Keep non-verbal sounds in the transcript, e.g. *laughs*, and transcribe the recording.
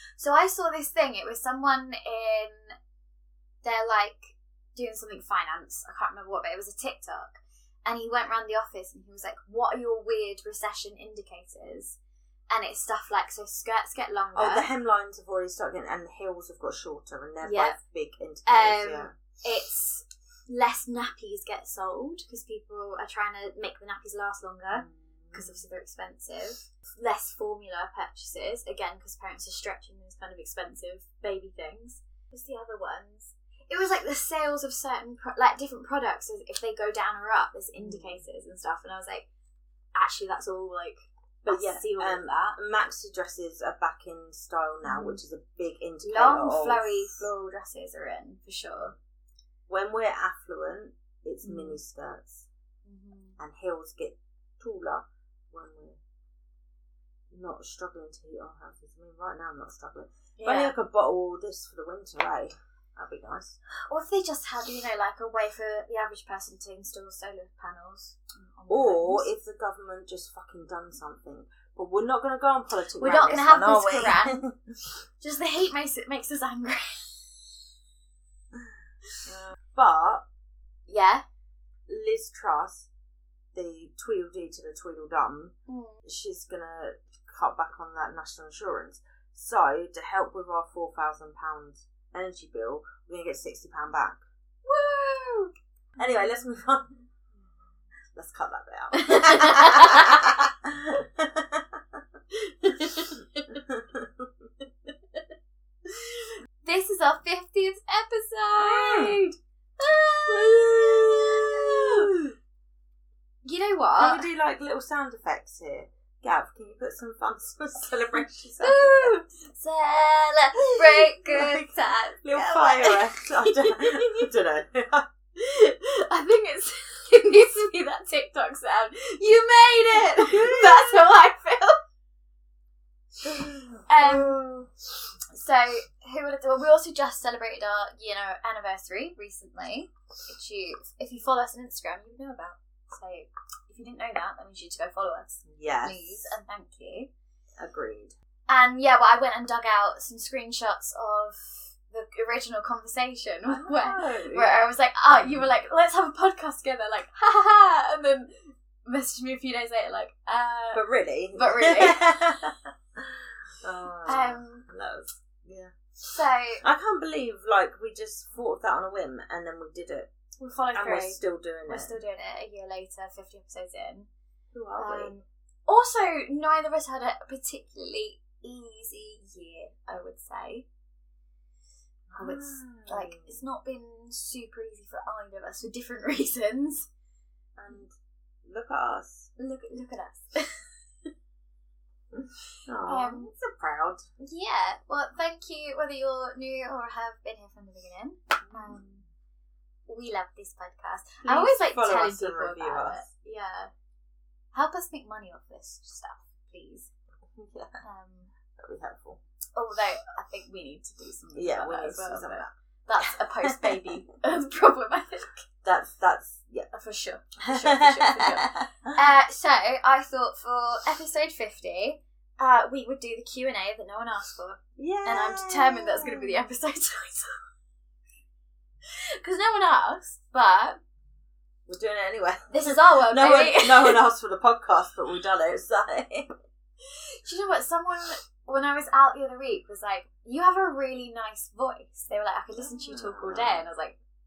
So I saw this thing. It was someone in they're like doing something finance. I can't remember what, but it was a TikTok, and he went round the office and he was like, "What are your weird recession indicators?" And it's stuff like so skirts get longer. Oh, the hemlines have already started getting, and the heels have got shorter, and they're Yeah. both big indicators. Um, yeah. it's less nappies get sold because people are trying to make the nappies last longer because obviously they're expensive. Less formula purchases, again, because parents are stretching those kind of expensive baby things. What's the other ones? It was like the sales of certain, pro- like different products, as if they go down or up, Mm. there's indicators and stuff. And I was like, actually, that's all like, But that's yeah, see all of um, that. Maxi dresses are back in style now, Mm. which is a big indicator. Long, of flowy floral dresses are in for sure. When we're affluent, it's Mm. mini skirts, and heels get taller when we're not struggling to heat our houses. I mean, right now I'm not struggling. If only I Yeah. could bottle all this for the winter, eh? That'd be nice. Or if they just had, you know, like a way for the average person to install solar panels. on their Or homes. if the government just fucking done something. But we're not going to go on politics. We're round not gonna this have one, are this we? Quran. *laughs* just the heat makes it makes us angry. *laughs* *laughs* but Yeah. Liz Truss, the Tweedledee to the Tweedledum, she's going to cut back on that national insurance. So, to help with our £4,000 energy bill, we're going to get £60 back. Woo! Anyway, let's move on. Let's cut that bit out. This is our fiftieth Ah! episode. You know Can what? we do like little sound effects here? Gav, can you put some fun *laughs* some celebration sound Woo! effects? *laughs* Celebrate good times. Little Go fireworks. I don't, I don't know. *laughs* I think it's *laughs* it needs to be that TikTok sound. You made *laughs* it. That's how I feel. *laughs* Oh. Um, So who would have well, we also just celebrated our you know anniversary recently. Which you, if you follow us on Instagram, you know about. So if you didn't know that, that means you need to go follow us, yes. please, and thank you. Agreed. And yeah, well, I went and dug out some screenshots of the original conversation *laughs* *laughs* where where I was like, ah, you were like, let's have a podcast together, like, ha ha ha, and then messaged me a few days later, like, uh, But really. But really. Oh, *laughs* um, that was, yeah. so I can't believe like we just thought of that on a whim and then we did it we followed and through. we're still doing We're it. still doing it a year later, 50 episodes in. Who are we? Um, also, neither of us had a particularly easy year, I would say. Oh, it's Hmm. like, Mm. it's not been super easy for either of us for different *laughs* reasons. and look at us. Look, look at us. *laughs* Aw, Um, so proud. Yeah, well, thank you, whether you're new or have been here from the beginning. Um, we love this podcast. I Mm. Please always like follow telling us and people review about us. it. Yeah, help us make money off this stuff, please. *laughs* Yeah, Um, that'd be helpful. although I think we need to do something. Yeah, about we that need as well, to do something. but That's a post baby *laughs* *laughs* problem, I think, That's that's yeah. for sure. sure, for sure, for Uh, so I thought for episode fifty. Uh, we would do the Q and A that no one asked for. *laughs* yeah, and I'm determined that's going to be the episode *laughs* title. Because no one asked, but We're doing it anyway. this is our world, *laughs* no baby. *laughs* one, no one asked for the podcast, but we've done it. So *laughs* Do you know what? Someone when I was out the other week was like, "You have a really nice voice." They were like, "I could listen to you talk all day," and I was like,